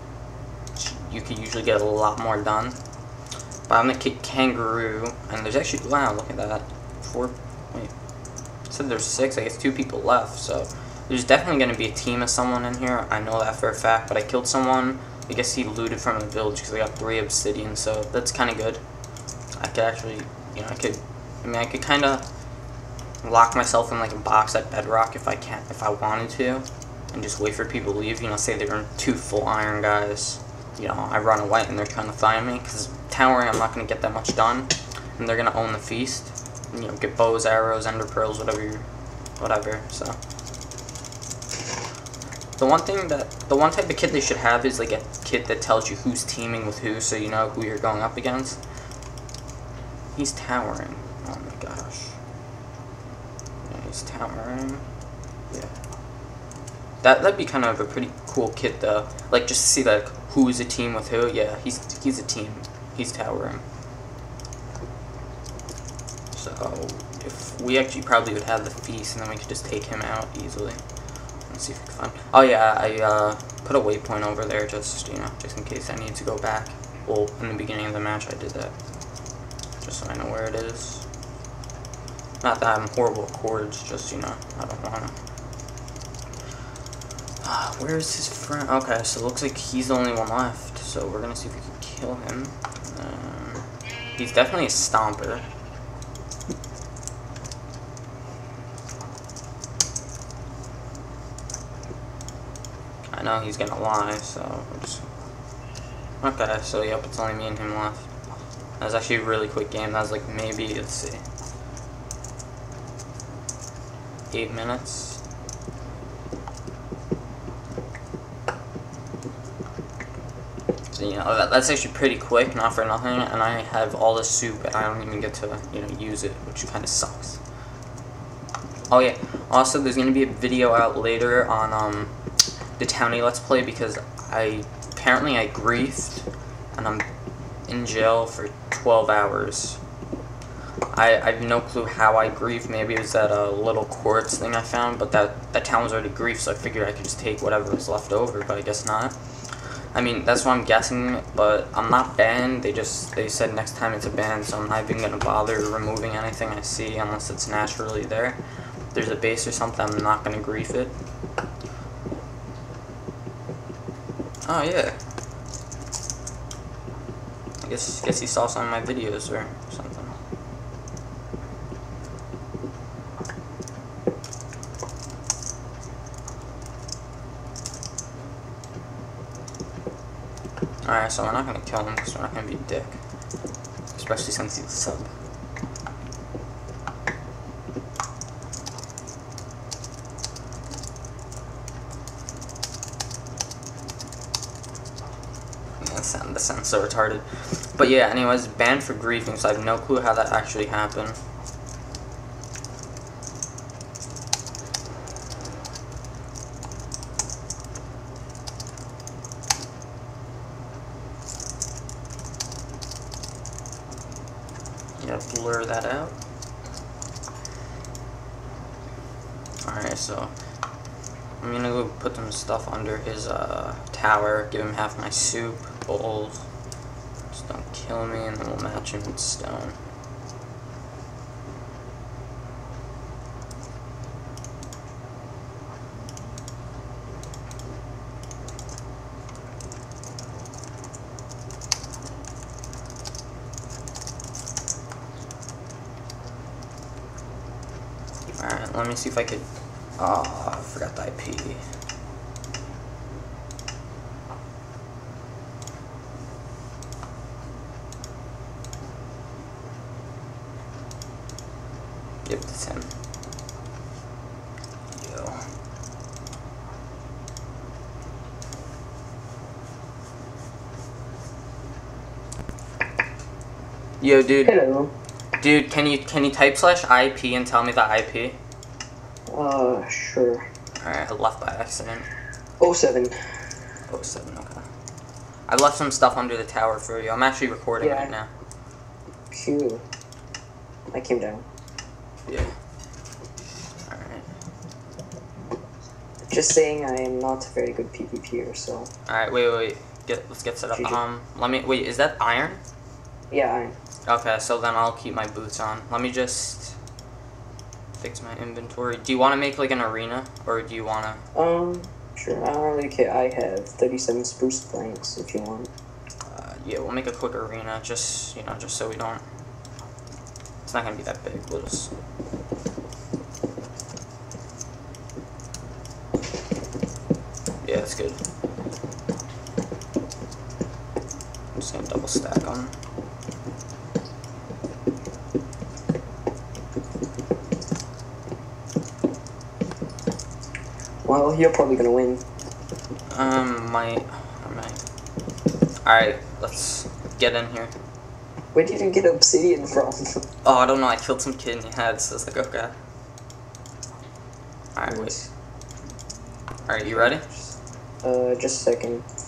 you could usually get a lot more done. But I'm gonna kit Kangaroo, and there's actually, wow, look at that. Four, wait, said there's six, I guess two people left, so there's definitely gonna be a team of someone in here. I know that for a fact, but I killed someone. I guess he looted from the village because I got three obsidian, so that's kind of good. I could actually, you know, I could, I mean, I could kind of lock myself in like a box at bedrock if I can't if I wanted to and just wait for people to leave. You know say they're two full iron guys. You know I run away and they're trying to find me because towering I'm not going to get that much done and they're going to own the feast. You know get bows arrows ender pearls whatever you whatever so. The one thing that the one type of kit they should have is like a kit that tells you who's teaming with who so you know who you're going up against. He's towering. Oh my gosh towering. Yeah. That that'd be kind of a pretty cool kit though. Like just to see like who's a team with who. Yeah, he's he's a team. He's towering. So if we actually probably would have the feast and then we could just take him out easily. Let's see if we can find Oh yeah, I uh, put a waypoint over there just you know, just in case I need to go back. Well, in the beginning of the match I did that. Just so I know where it is. Not that I'm horrible at coords, just, you know, I don't want to. Uh, where's his friend? Okay, so it looks like he's the only one left. So we're to see if we can kill him. Um, he's definitely a stomper. I know he's to lie, so. Okay, so yep, it's only me and him left. That was actually a really quick game. That was like maybe, let's see. Eight minutes. So, you know, that, that's actually pretty quick, not for nothing, and I have all the soup, and I don't even get to, you know, use it, which kind of sucks. Oh, yeah. Also, there's going to be a video out later on, um, the Townie Let's Play, because I, apparently I griefed, and I'm in jail for 12 hours. I, I have no clue how I grief. Maybe it was that uh, little quartz thing I found, but that, that town was already grief, so I figured I could just take whatever was left over, but I guess not. I mean, that's what I'm guessing, but I'm not banned. They just, they said next time it's a ban, so I'm not even going to bother removing anything I see unless it's naturally there. If there's a base or something, I'm not going to grief it. Oh, yeah. I guess, guess he saw some of my videos or something. Alright, so we're not gonna kill him because we're not gonna be a dick. Especially since he's a sub. That sounds, so retarded. But yeah, anyways, banned for griefing, so I have no clue how that actually happened. Blur that out. Alright, so I'm gonna go put some stuff under his uh, tower, give him half my soup, bowls. Just don't kill me, and then we'll match him with stone. Alright, let me see if I could... Oh, I forgot the IP. It to him. Yo. Yo, dude. Hello. Dude, can you can you type slash IP and tell me the IP? Uh, sure. Alright, I left by accident. 07. 07, okay. I left some stuff under the tower for you. I'm actually recording Yeah. right now. Phew. I came down. Yeah. Alright. Just saying I am not a very good PvPer, so. Alright, wait, wait, wait. Get, let's get set up. GG. Um, let me, wait, is that iron? Yeah, I, Okay, so then I'll keep my boots on. Let me just fix my inventory. Do you want to make like an arena, or do you want to? um, sure. I don't really care. I have 37 spruce planks if you want. Uh, yeah, we'll make a quick arena, just you know, just so we don't. It's not gonna be that big. We'll just. Yeah, that's good. I'm just gonna double stack on. Well, you're probably gonna win. Um, my, my. All right, let's get in here. Where did you get obsidian from? Oh, I don't know. I killed some kid in your head, so it's like okay. All right, wait. All right, you ready? Uh, just a second.